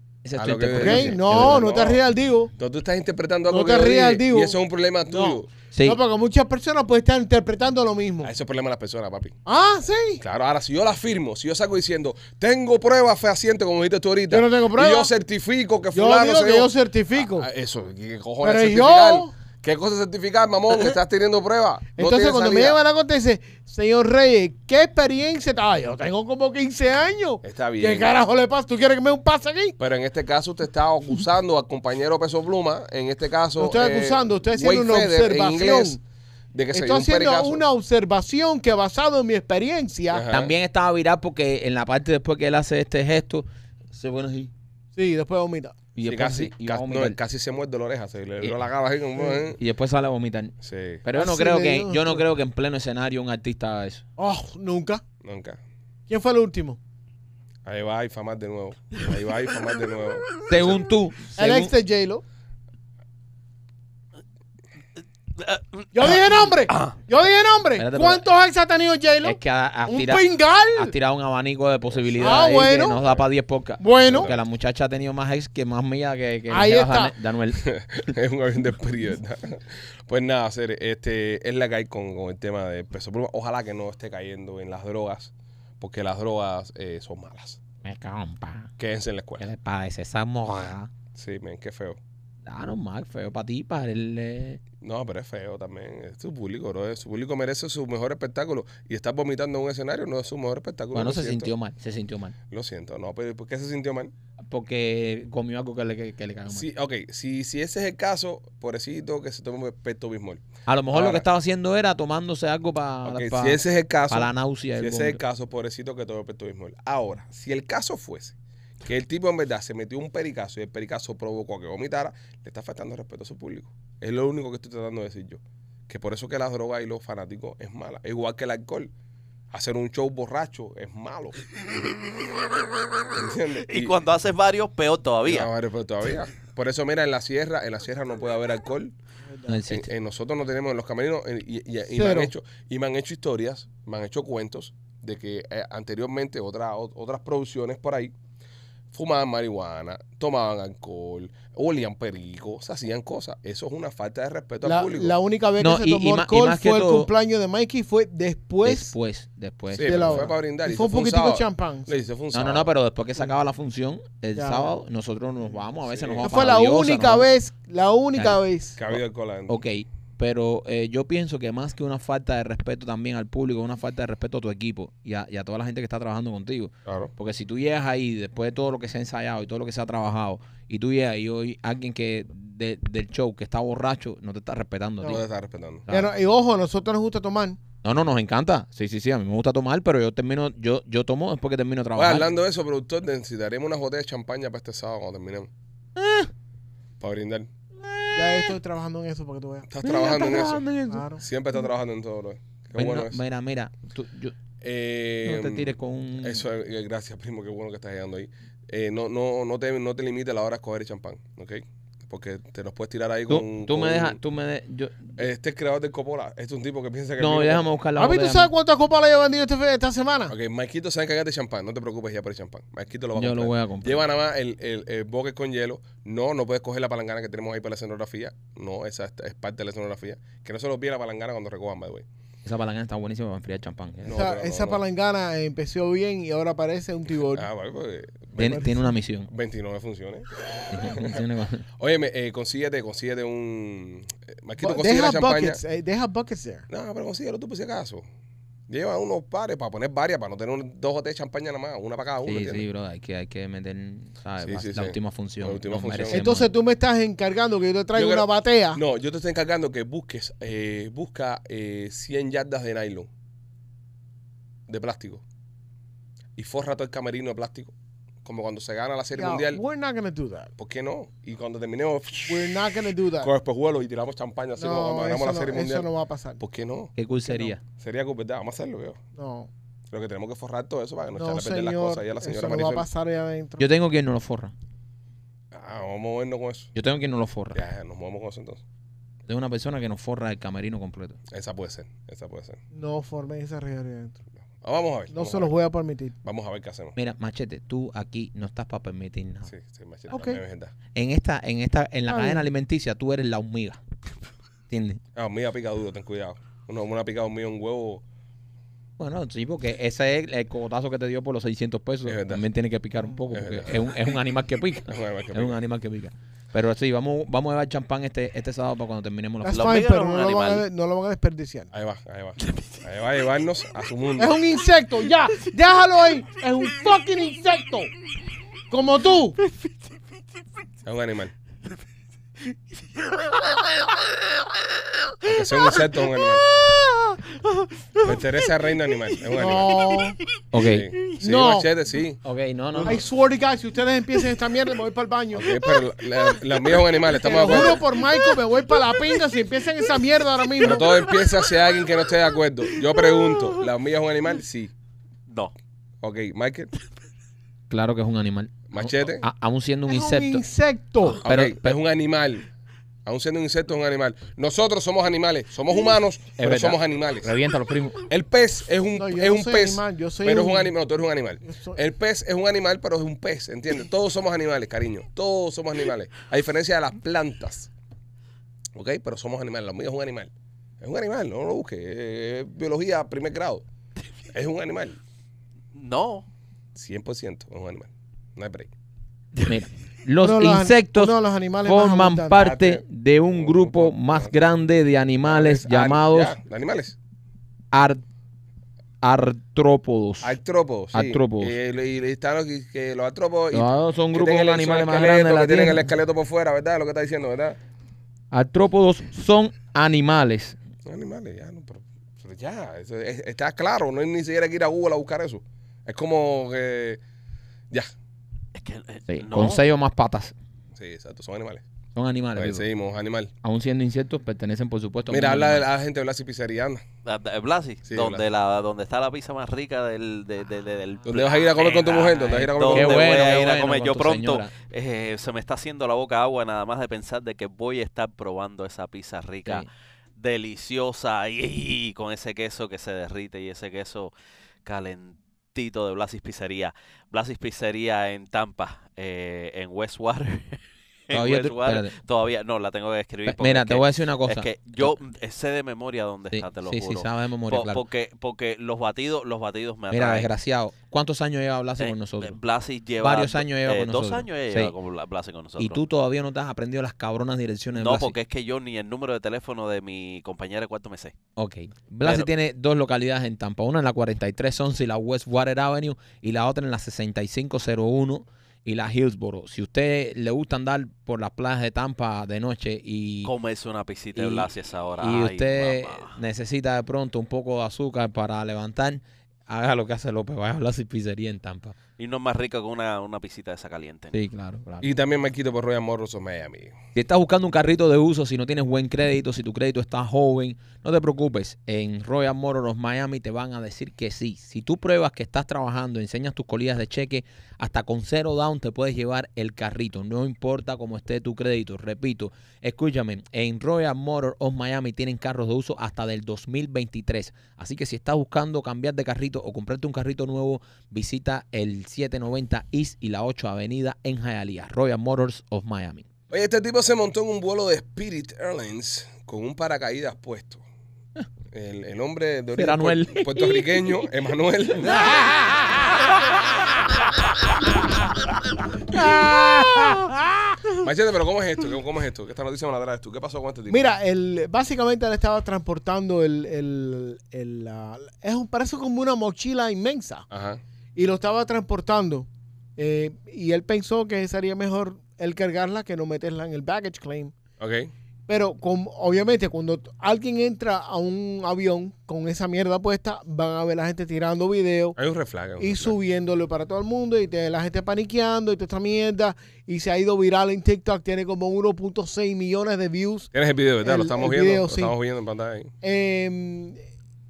Esa es A interpretación. No, no te No. rías al digo. Entonces tú estás interpretando algo No que te rías, dije, Divo. Y eso es un problema No. Sí. No, porque muchas personas pueden estar interpretando lo mismo. Ah, Eso es problema de las personas, papi. Ah, sí. Claro, ahora si yo la firmo, si yo salgo diciendo, tengo pruebas fehacientes, como dijiste tú ahorita. Yo no tengo pruebas. Y yo certifico que Yo fulano digo se que dio- yo certifico. Ah, eso, ¿qué cojones Pero certificar? ¿Qué cosa es certificar, mamón? Que estás teniendo pruebas. No Entonces, cuando me lleva la corte, dice, señor Reyes, ¿qué experiencia? Ah, yo tengo como 15 años. Está bien. ¿Qué carajo le pasa? ¿Tú quieres que me dé un pase aquí? Pero en este caso usted está acusando al compañero Peso Pluma, en este caso... No estoy eh, acusando, estoy haciendo una en observación. inglés, de que se dio Estoy haciendo una observación que basado en mi experiencia, Ajá. También estaba viral porque en la parte después que él hace este gesto, se pone así. sí, después vomita. Y Sí, después, casi, a casi, no, vomitar. casi se muerde la oreja, se le Y- dio la cara así como... eh. Y después sale a vomitar. Sí, Pero yo no Así creo le que digo. yo no creo que en pleno escenario un artista haga eso. Oh, nunca. nunca. ¿Quién fue el último? Ahí va a infamar de nuevo. Ahí va a infamar de nuevo. Según tú, El según- ex de J-Lo. Yo dije nombre. Yo dije nombre. Espérate, pero- ¿Cuántos ex ha tenido J-Lo? es que ha- Un tirado, pingal. has tirado un abanico de posibilidades Ah, ahí bueno. que nos da para 10 podcasts. Bueno. Porque la muchacha ha tenido más ex que más mía que, que Ahí está. Dan- Danuel. es un avión de ¿verdad? Pues nada, hacer este es la que hay con, con el tema de peso pluma. Ojalá que no esté cayendo en las drogas, porque las drogas eh, son malas. Me compa. Quédense en la ¿Qué escuela. le parece esa moja? Sí, men, qué feo. Ah, normal, feo para ti, para él. No, pero es feo también. Es su público, bro. Su público merece su mejor espectáculo. Y estar vomitando en un escenario no es su mejor espectáculo. Bueno, se siento. sintió mal, se sintió mal. Lo siento, no, pero ¿por qué se sintió mal? Porque comió algo que le, que, que le cayó mal. Sí, ok, si, si ese es el caso, pobrecito que se tome un peto bismol. A lo mejor lo que estaba haciendo era tomándose algo para Ok, si ese es el caso, la náusea. Si ese es el caso, pobrecito que todo el peto bismol. Ahora, si el caso fuese que el tipo en verdad se metió un pericazo y el pericazo provocó que vomitara, le está faltando respeto a su público. Es lo único que estoy tratando de decir yo. Que por eso que las drogas y los fanáticos es mala. Es igual que el alcohol. Hacer un show borracho es malo. ¿Entiendes? Y cuando haces varios, peor todavía. No, vale, pero todavía. Por eso, mira, en la sierra, en la sierra no puede haber alcohol. No En- nosotros no tenemos en los camerinos y, y- y me han hecho y me han hecho historias, me han hecho cuentos de que eh, anteriormente otra, o- otras producciones por ahí fumaban marihuana, tomaban alcohol, olían perico, se hacían cosas. Eso es una falta de respeto La, al público. la única vez No, que se y- tomó y ma- y alcohol más fue el todo- cumpleaños de Mikey, fue después, después, después. Sí, de la fue para brindar. Y fue un fue un poquitico de champán. Le un No, no, no, pero después que se acaba la función, el Ya. sábado, nosotros nos vamos, a veces Sí. nos Esa vamos fue para la Diosa, única vez, la única Ya. vez. Que ha habido alcohol adentro. Ok, pero eh, yo pienso que más que una falta de respeto también al público, una falta de respeto a tu equipo y a, y a toda la gente que está trabajando contigo. Claro. Porque si tú llegas ahí, después de todo lo que se ha ensayado y todo lo que se ha trabajado, y tú llegas y hoy alguien que de- del show que está borracho no te está respetando a No ti. te está respetando. No- y ojo, a nosotros nos gusta tomar. No, no, nos encanta. Sí, sí, sí, a mí me gusta tomar, pero yo termino, yo, yo tomo después que termino de Oye, trabajar. hablando de eso, productor, necesitaremos una botella de champaña para este sábado cuando terminemos. Eh. Para brindar. Ya estoy trabajando en eso para que tú veas. Estás trabajando en eso. Claro. Siempre estás trabajando en todo, bro. Qué Ven, bueno no, es. mira, mira, tú- yo- Eh, no te tires con un... Eso es, eh, gracias, primo, qué bueno que estás llegando ahí. Eh, no, no, no te, no te limites a la hora de escoger el champán, ¿ok? Porque te los puedes tirar ahí Tú, con. tú me dejas, tú me de- yo, Este es creador del Coppola. Este es un tipo que piensa que. no, déjame buscar la ¿Has visto botella. sabes cuántas copas le he vendido este fe- esta semana? Ok, Maikito sabe encargar de champán. No te preocupes ya por el champán. Maikito lo va a Yo comprar. lo voy a comprar. Lleva nada más el, el, el bucket con hielo. No, no puedes coger la palangana que tenemos ahí para la escenografía. No, esa es, es parte de la escenografía. Que no se los olvide la palangana cuando recojan, by the way. Esa palangana está buenísima para enfriar champán. No, esa no, esa no. palangana empezó bien y ahora parece un tibor. Ah, vale, pues. Tiene, tiene una misión. 29 funciones. Oye, eh, consíguete, consíguete un. eh, Maikito, consigue deja la champaña. buckets, eh, deja buckets there. No, pero consíguelo tú por si acaso. Lleva unos pares para poner varias, para no tener un- dos botellas de champaña nada más, una para cada uno. Sí, ¿entiendes? sí, bro, hay que, hay que meter, ¿sabes? Sí, la, sí, la sí. última función. La última Nos función. merecemos. Entonces tú me estás encargando que yo te traiga Yo creo- una batea. No, yo te estoy encargando que busques, eh, busca eh, 100 yardas de nylon, de plástico, y forra todo el camerino de plástico, como cuando se gana la Serie Yeah, Mundial. we're not gonna do that. ¿Por qué no? Y cuando terminemos We're not gonna do that. con espejuelos y tiramos champaña así como No, cuando ganamos eso la no, Serie eso Mundial. no va a pasar. ¿Por qué no? ¿Qué cool sería? Sería cool, ¿verdad? Vamos a hacerlo, veo. No, Lo que tenemos que forrar todo eso para que no, no echarle a perder las cosas ahí a la eso señora no va a pasar ahí adentro. Yo tengo quien no lo forra. Ah, vamos a movernos con eso. Yo tengo quien no lo forra. Ya, nos movemos con eso entonces. Tengo una persona que nos forra el camerino completo. Esa puede ser, esa puede ser. No formen esa ahí adentro. Ah, vamos a ver. No se los voy a permitir. Vamos a ver qué hacemos. Mira, Machete, tú aquí no estás para permitir nada. Sí, sí, machete, Ok. es verdad. En esta, en esta, en la Está cadena bien. alimenticia, tú eres la hormiga. ¿Entiendes? Ah, mía pica duro, ten cuidado. Una, una pica hormiga, un huevo. Bueno, sí, porque ese es el cogotazo que te dio por los 600 pesos. Es verdad. También tiene que picar un poco, Es porque verdad. es un, es un animal que pica. Es un animal que Es un pica. animal que pica. Pero sí, vamos, vamos a llevar champán este, este sábado para cuando terminemos la That's fine, pero no lo, van a, no lo van a desperdiciar. Ahí va, ahí va. Ahí va a llevarnos a su mundo. Es un insecto, ya. Déjalo ahí. Es un fucking insecto. Como tú. Es un animal. Aunque sea un insecto, es un animal. Pertenece al reino animal. Es un animal. No. Ok, Sí, sí No. machete, sí. ok, no, no. no. I swear to God, si ustedes empiezan esta mierda, me voy para el baño. Ok, pero la, la mía es un animal, Te estamos de lo juro acuerdo. por Michael, me voy para la pinga si empiezan esa mierda ahora mismo. Pero todo empieza si hay alguien que no esté de acuerdo. Yo pregunto, ¿la mía es un animal? Sí. No. Ok, Michael, Claro que es un animal. machete. A- aún siendo un es insecto. un insecto. Ok, pero- es un animal. Aún siendo un insecto, es un animal. Nosotros somos animales. Somos humanos, pero verdad. somos animales. Revienta los primos. El pez es un, No, yo es no un soy pez, animal, yo soy pero es un- un animal. No, tú eres un animal. Yo soy- El pez es un animal, pero es un pez, ¿entiendes? Todos somos animales, cariño. Todos somos animales. A diferencia de las plantas. ¿Ok? Pero somos animales. Lo mío es un animal. Es un animal, no lo busques. Es biología primer grado. Es un animal. No. 100% es un animal. No hay break. Mira, los Uno insectos los animales más forman parte de un grupo más grande de animales Ah, llamados ya, animales. ar- artrópodos. Artrópodos. Sí. Artrópodos. Eh, y, y están los, que- los artrópodos. y- No, son grupos de animales más grandes la que tienen el esqueleto por fuera, ¿verdad? Lo que está diciendo, ¿verdad? Artrópodos son animales. Son animales, ya, no, pero, pero ya, eso es- está claro, no hay ni siquiera que ir a Google a buscar eso. Es como que, ya, Sí, no. Con seis o más patas. sí, exacto, son animales. Son animales. Ahí seguimos, animal. Aún siendo insectos, pertenecen, por supuesto, a Mira, habla de la gente de Blasi eh, Blasi, Sí, donde, Blasi. La, donde está la pizza más rica del, de, de- de- del ¿Dónde vas a ir a comer con tu mujer? ¿Dónde vas a ir a comer con tu Qué mujer? voy a ir a comer. Yo pronto eh, se me está haciendo la boca agua nada más de pensar de que voy a estar probando esa pizza rica, Sí. deliciosa y, y con ese queso que se derrite y ese queso de Blasis Pizzería. Blasis Pizzería en Tampa, eh, en Westwater. Todavía te- no, la tengo que escribir. porque Mira, te voy a decir una cosa. Es que yo sé de memoria dónde sí, está, te lo sí, sí, juro. sabe de memoria, claro. porque, porque los batidos, los batidos me Mira, atraen. desgraciado. ¿Cuántos años lleva Blasi Eh, con nosotros? eh, Blasi lleva Varios años lleva eh, con Dos nosotros. años ya Sí. lleva con Bla- Blasi con nosotros. y tú todavía no te has aprendido las cabronas direcciones de no, Blasi. porque es que yo ni el número de teléfono de mi compañera de cuarto me sé. Ok. Blasi Pero- tiene dos localidades en Tampa. Una en la 4311 y la Westwater Avenue y la otra en la 6501 y la Hillsboro. Si usted le gusta andar por las playas de Tampa de noche y, Comerse una pisita de y- Blasi a esa hora. y usted necesita de pronto un poco de azúcar para levantar, haga lo que hace López. Vaya a Blasi Pizzería en Tampa. Y no es más rico que una, una pisita de esa caliente. Sí, claro, claro. Y también me quito por Royal Motors of Miami. Si estás buscando un carrito de uso, si no tienes buen crédito, si tu crédito está joven, no te preocupes. En Royal Motors of Miami te van a decir que sí. Si tú pruebas que estás trabajando, enseñas tus colillas de cheque, hasta con cero down te puedes llevar el carrito. No importa cómo esté tu crédito. Repito, escúchame, en Royal Motors of Miami tienen carros de uso hasta del 2023. Así que si estás buscando cambiar de carrito o comprarte un carrito nuevo, visita el 790 East y la 8 Avenida en Hialeah. Royal Motors of Miami. Oye, este tipo se montó en un vuelo de Spirit Airlines con un paracaídas puesto. El, el hombre de origen puer- puertorriqueño, Emanuel. Machete, pero ¿cómo es esto? ¿Cómo, es esto? ¿Qué esta noticia me la traes tú? ¿Qué pasó con este tipo? Mira, el, básicamente él estaba transportando el, el, el, la- es un, parece como una mochila inmensa Ajá. Y lo estaba transportando eh, y él pensó que sería mejor él cargarla que no meterla en el baggage claim. Ok. Pero con, obviamente cuando alguien entra a un avión con esa mierda puesta, van a ver la gente tirando videos Hay un reflag. y reflag. subiéndolo para todo el mundo y te- la gente paniqueando y toda esta mierda y se ha ido viral en TikTok, tiene como 1.6 millones de views. Tienes el video, ¿verdad? El- lo estamos el viendo. video, lo sí. estamos viendo en pantalla ahí. Em,